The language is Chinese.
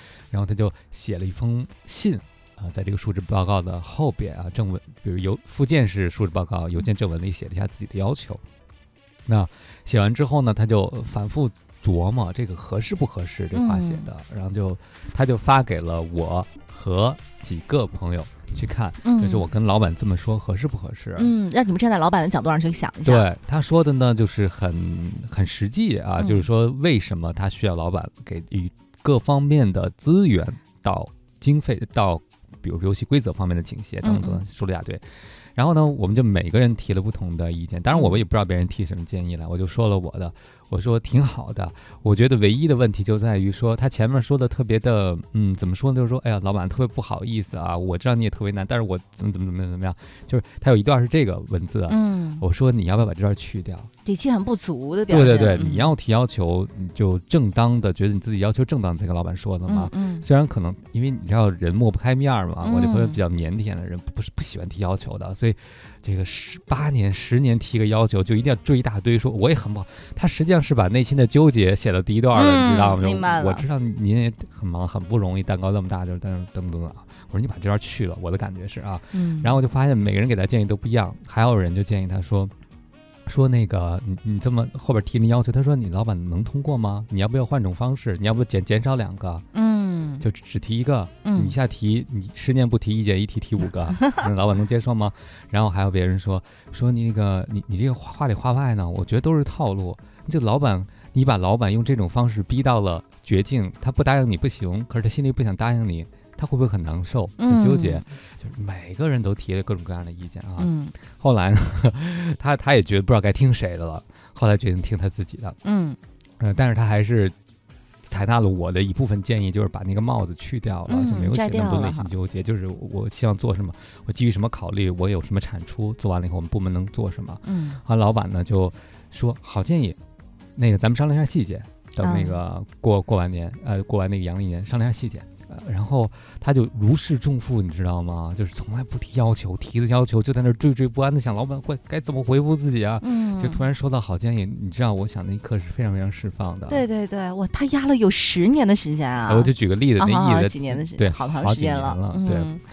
然后他就写了一封信啊、在这个述职报告的后边啊，正文，比如邮附件是述职报告，邮件正文里写了一下自己的要求。那写完之后呢，他就反复琢磨这个合适不合适这话写嗯的，然后就他就发给了我和几个朋友去看。嗯，就是我，跟老板这么说合适不合适？啊嗯，让你们站在老板的角度上去想一下，，对他说的呢，就是很很实际啊，嗯就是说为什么他需要老板给予各方面的资源到经费到，比如游戏规则方面的倾斜等嗯等，嗯说了一大堆。然后呢，我们就每个人提了不同的意见，当然我嗯们也不知道别人提什么建议了，我就说了我的，我说挺好的，我觉得唯一的问题就在于说他前面说的特别的，嗯，怎么说呢？就是说，哎呀，老板特别不好意思啊，我知道你也特别难，但是我怎么怎么怎么怎么样，就是他有一段是这个文字啊，嗯，我说你要不要把这段去掉？底气很不足的表对现，对对，嗯你要提要求，你就正当的，觉得你自己要求正当才跟老板说的嘛嗯。嗯虽然可能因为你知道人抹不开面儿嘛，我这朋友嗯比较腼腆的人，不是不喜欢提要求的，所以这个十八年、十年提个要求，就一定要追一大堆，说我也很不好。他实际上是把内心的纠结写到第一段了，你知道吗？嗯明白了我知道您也很忙，很不容易，蛋糕那么大，就是等等等等啊。我说你把这段去了，我的感觉是啊，嗯，然后后我就发现每个人给他建议都不一样，还有人就建议他说。说那个你你这么后边提那要求，他说你老板能通过吗？你要不要换种方式？你要不减减少两个，嗯，就只只提一个？嗯你一下提你十年不提意见，一提提五 个，那老板能接受吗？然后还有别人说说你那个你你这个话话里话外呢，我觉得都是套路。你这老板，你把老板用这种方式逼到了绝境，他不答应你不行，可是他心里不想答应你，他会不会很难受、嗯很纠结？就是每个人都提了各种各样的意见啊。嗯后来呢， 他他也觉得不知道该听谁的了，后来决定听他自己的。嗯呃，但是他还是采纳了我的一部分建议，就是把那个帽子去掉了，嗯就没有写摘那么掉多了内心哈纠结。就是我希望做什么，我基于什么考虑，我有什么产出，做完了以后我们部门能做什么。嗯啊，老板呢就说好建议，那个咱们商量一下细节，等那嗯个过过完年，呃，过完那个阳历年商量一下细节。呃然后他就如释重负，你知道吗？就是从来不提要求，提的要求就在那儿惴惴不安的想，老板会该怎么回复自己啊？嗯，就突然收到好建议，你知道，我想那一刻是非常非常释放的。对对对，哇，他压了有十年的时间啊！啊哎，我就举个例子，啊好那好意思几年的时间，对好长好时几间年了对嗯